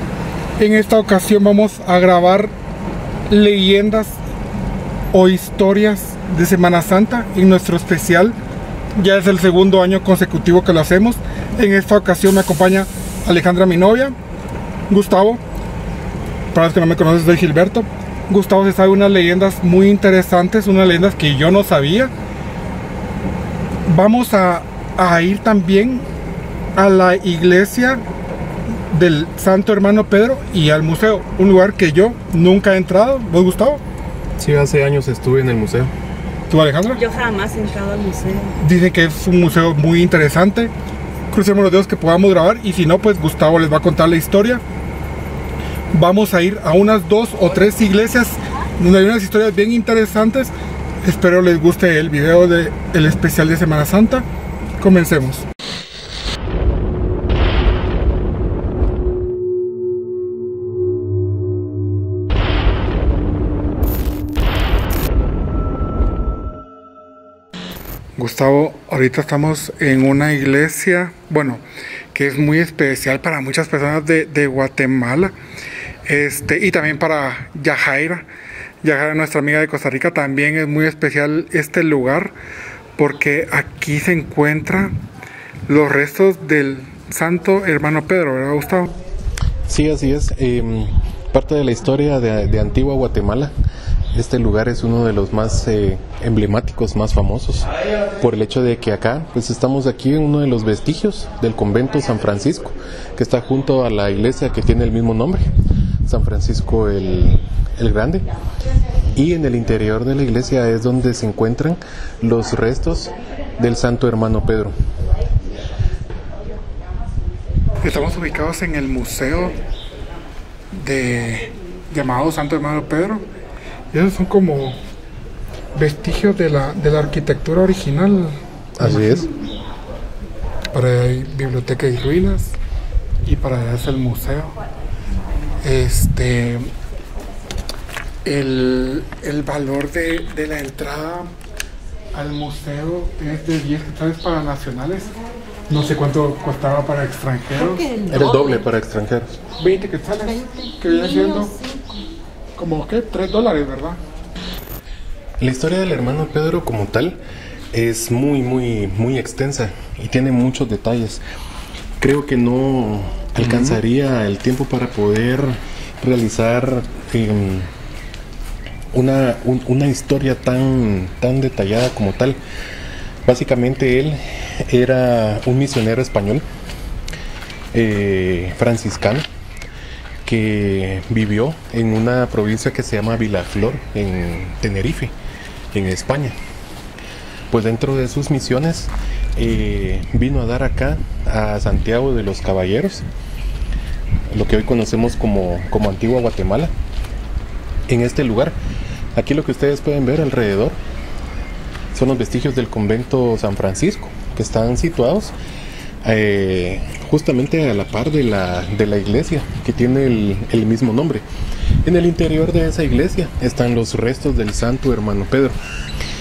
En esta ocasión vamos a grabar leyendas o historias de Semana Santa en nuestro especial. Ya es el segundo año consecutivo que lo hacemos. En esta ocasión me acompaña Alejandra, mi novia, Gustavo. Para los que no me conocen, soy Gilberto. Gustavo se sabe unas leyendas muy interesantes, unas leyendas que yo no sabía. Vamos a, a ir también a la iglesia del Santo Hermano Pedro y al museo, un lugar que yo nunca he entrado. ¿Vos, Gustavo? Sí, hace años estuve en el museo. ¿Tú, Alejandra? Yo jamás he entrado al museo. Dicen que es un museo muy interesante. Crucemos los dedos que podamos grabar y si no, pues Gustavo les va a contar la historia. Vamos a ir a unas dos o tres iglesias donde hay unas historias bien interesantes. Espero les guste el video del el especial de Semana Santa. Comencemos. Gustavo, ahorita estamos en una iglesia, bueno, que es muy especial para muchas personas de, Guatemala, este, y también para Yajaira. Yajaira, nuestra amiga de Costa Rica, también es muy especial este lugar, porque aquí se encuentran los restos del santo hermano Pedro, ¿verdad, Gustavo? Sí, así es. Em, parte de la historia de, de Antigua Guatemala este lugar es uno de los más eh, emblemáticos, más famosos, por el hecho de que acá, pues estamos aquí en uno de los vestigios del convento San Francisco, que está junto a la iglesia que tiene el mismo nombre, San Francisco el, el Grande. Y en el interior de la iglesia es donde se encuentran los restos del Santo Hermano Pedro. Estamos ubicados en el museo de llamado Santo Hermano Pedro esos son como vestigios de la, de la arquitectura original. Así es. Para allá hay biblioteca y ruinas y para allá es el museo. Este el, valor de, la entrada al museo es de 10 quetzales para nacionales. No sé cuánto costaba para extranjeros. Era el doble para extranjeros. 20 quetzales. Que viene siendo como que 3 dólares, ¿verdad? La historia del hermano Pedro como tal es muy, muy, muy extensa y tiene muchos detalles. Creo que no alcanzaría el tiempo para poder realizar em, una, una, historia tan, tan detallada como tal. Básicamente él era un misionero español, eh, franciscano, que vivió en una provincia que se llama Vilaflor, en Tenerife, en España. Pues dentro de sus misiones eh, vino a dar acá a Santiago de los Caballeros, lo que hoy conocemos como, como Antigua Guatemala. En este lugar, aquí lo que ustedes pueden ver alrededor son los vestigios del convento San Francisco, que están situados eh, justamente a la par de la, de la iglesia que tiene el, mismo nombre. En el interior de esa iglesia están los restos del santo hermano Pedro.